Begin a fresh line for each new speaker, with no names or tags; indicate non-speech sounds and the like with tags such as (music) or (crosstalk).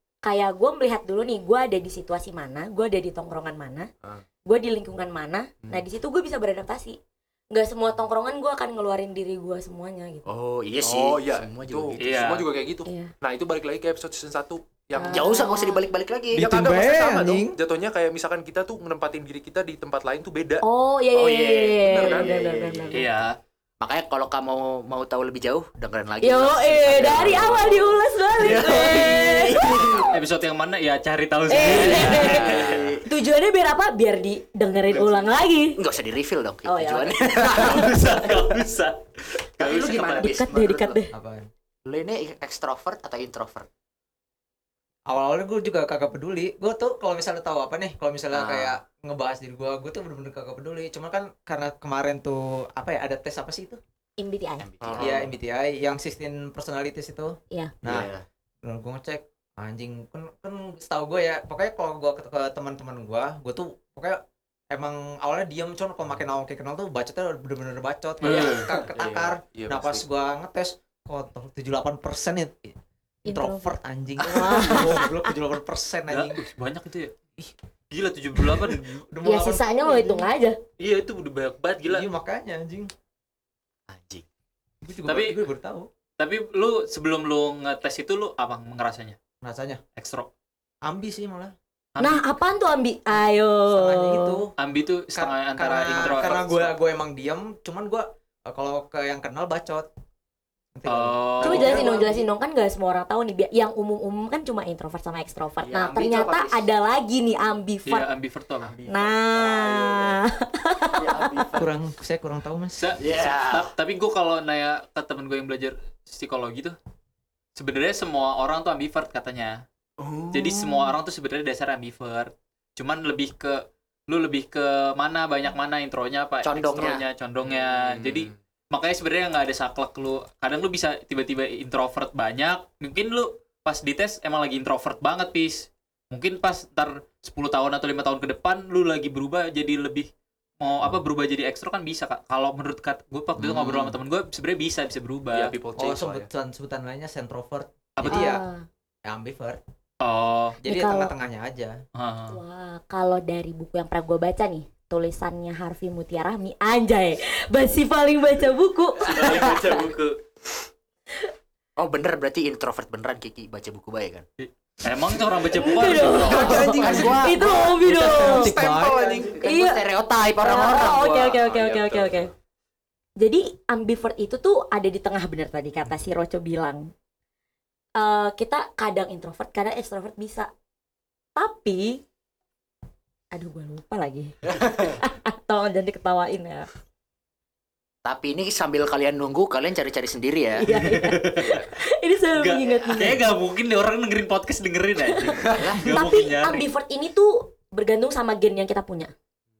Kayak gue melihat dulu nih, gue ada di situasi mana, gue ada di tongkrongan mana,
Ah.
gue di lingkungan mana.
Hmm.
Nah di situ gue bisa beradaptasi. nggak semua tongkrongan gue akan ngeluarin diri gue semuanya gitu
Oh iya sih.
oh iya
Semua
itu
juga gitu.
Iya.
semua juga kayak gitu
iya
nah itu balik lagi ke episode season 1 yang
Ah.
Gak usah nggak usah dibalik-balik lagi.
Ya kagak
Ditimba
maksudnya
ya,
sama dong
anjing.
Jatuhnya kayak misalkan kita tuh nempatin diri kita di tempat lain tuh beda
oh iya iya
Oh,
iya
iya,
iya
bener
iya
kan?
iya iya iya
Iya.
Makanya kalau kamu mau mau tahu lebih jauh dengerin lagi.
Yo, eh, dari awal diulas balik. eh.
Episode yang mana ya cari
(laughs)
tahu sendiri.
Eh. Tujuannya biar apa? Biar didengerin ulang lagi.
Enggak usah di-reveal dong
Oh, iya.
tujuannya.
Gak bisa, gak bisa. Gak
Tapi lu
bisa
gimana?
kemana-mana.
Dekat deh,
menurut
dekat
lo?
deh.
Apaan?
Lu ini ekstrovert atau introvert?
awal-awalnya gue juga kagak peduli gue tuh kalau misalnya tahu apa nih kalau misalnya
Ah.
kayak ngebahas diri gue gue tuh bener-bener kagak peduli cuma kan karena kemarin tuh apa ya ada tes apa sih itu
MBTI.
MBTI.
Oh.
Iya MBTI yang 16 personalities itu
Iya.
nah
Iya.
bener gue ngecek anjing kan kan setahu gue ya pokoknya kalau gue ke, ke teman-teman gue gue tuh pokoknya emang awalnya diem cuman kalau makin awal makin kenal tuh bacotnya bener-bener bacot kayak
Iya.
ke- ketakar
Iya,
nah pas
pasti.
gue ngetes kotor 78 persen ya? introvert anjing
Introvert.
goblok 78 persen
Gak,
anjing
uh, banyak itu ya. Ih, gila 78.
Udah
Ya
mau lawan-
sisanya lo hitung aja.
iya itu udah banyak banget gila.
Iya makanya anjing.
Anjing.
Gue juga
Tapi-
baru, gue baru tahu
Tapi lu sebelum lu ngetes itu lu apa ngerasanya?
rasanya.
Ekstro.
Ambi sih malah.
Ambi.
Nah, apaan tuh ambi? Ayo.
Setengahnya gitu. itu.
Ambi tuh
Kar-
setengah antara
karena
introvert.
karena gue gue emang diem, cuman gue eh, kalau ke yang kenal bacot. Ngerti nggak?
Oh.
Coba
Kalau
jelasin
gue
dong,
ambi.
jelasin dong kan gak semua orang tahu nih. Bi- Yang umum-umum kan cuma introvert sama ekstrovert.
Iya,
Nah,
ambi itu
ternyata
apa sih?
ada lagi nih ambivert.
Iya, ambivert tuh apa?
Nah, (laughs)
Kurang saya kurang tahu mas.
Sa-
Iya.
ta- tapi gue kalau nanya ke temen gue yang belajar psikologi tuh sebenarnya semua orang tuh ambivert katanya jadi semua orang tuh sebenarnya dasar ambivert cuman lebih ke lu lebih ke mana banyak mana intronya apa
Condongnya.
extronya, condongnya
Nah, Hmm.
jadi makanya sebenarnya nggak ada saklek lu kadang lu bisa tiba-tiba introvert banyak mungkin lu pas dites emang lagi introvert banget pis mungkin pas ntar 10 tahun atau lima tahun ke depan lu lagi berubah jadi lebih mau apa berubah jadi ekstro kan bisa kak kalau menurut kat gue waktu itu
Hmm.
ngobrol sama temen gue sebenarnya bisa bisa berubah
ya people
Oh
change lah (laughs) ya.
sebutan sebutan lainnya sentrovert.
Apa
Jadi ya,
ah,
ya ambivert.
oh
Jadi
kalau-
tengah-tengahnya aja.
ha.
wah, kalau dari buku yang pernah gue baca nih, tulisannya Harvey Mutiarahmi anjay. Basi paling baca buku.
Balik baca buku
Oh bener berarti introvert beneran Kiki baca buku baik kan?
emang tuh orang baca buku harus
Aduh.
introvert.
Iya, Anjing, anjing.
Ah,
Gua-
itu hobi dong.
Stempel
anjing.
Kan
Iya.
gua stereotype orang-orang.
Oh, Oke
gua.
oke oke
Ah,
oke
iya,
oke
betul,
oke. Jadi ambivert itu tuh ada di tengah bener tadi kata si Roco bilang. Eh kita kadang introvert, kadang ekstrovert bisa. Tapi aduh gue lupa
(laughs)
lagi. (laughs) Tolong jangan diketawain ya.
Tapi ini sambil kalian nunggu kalian cari-cari sendiri ya.
Iya, iya. Ini selalu
Nggak,
mengingat-ingat.
kayaknya gak mungkin deh orang dengerin podcast dengerin aja Nggak
Tapi
mungkin nyari.
ambivert ini tuh bergantung sama gen yang kita punya.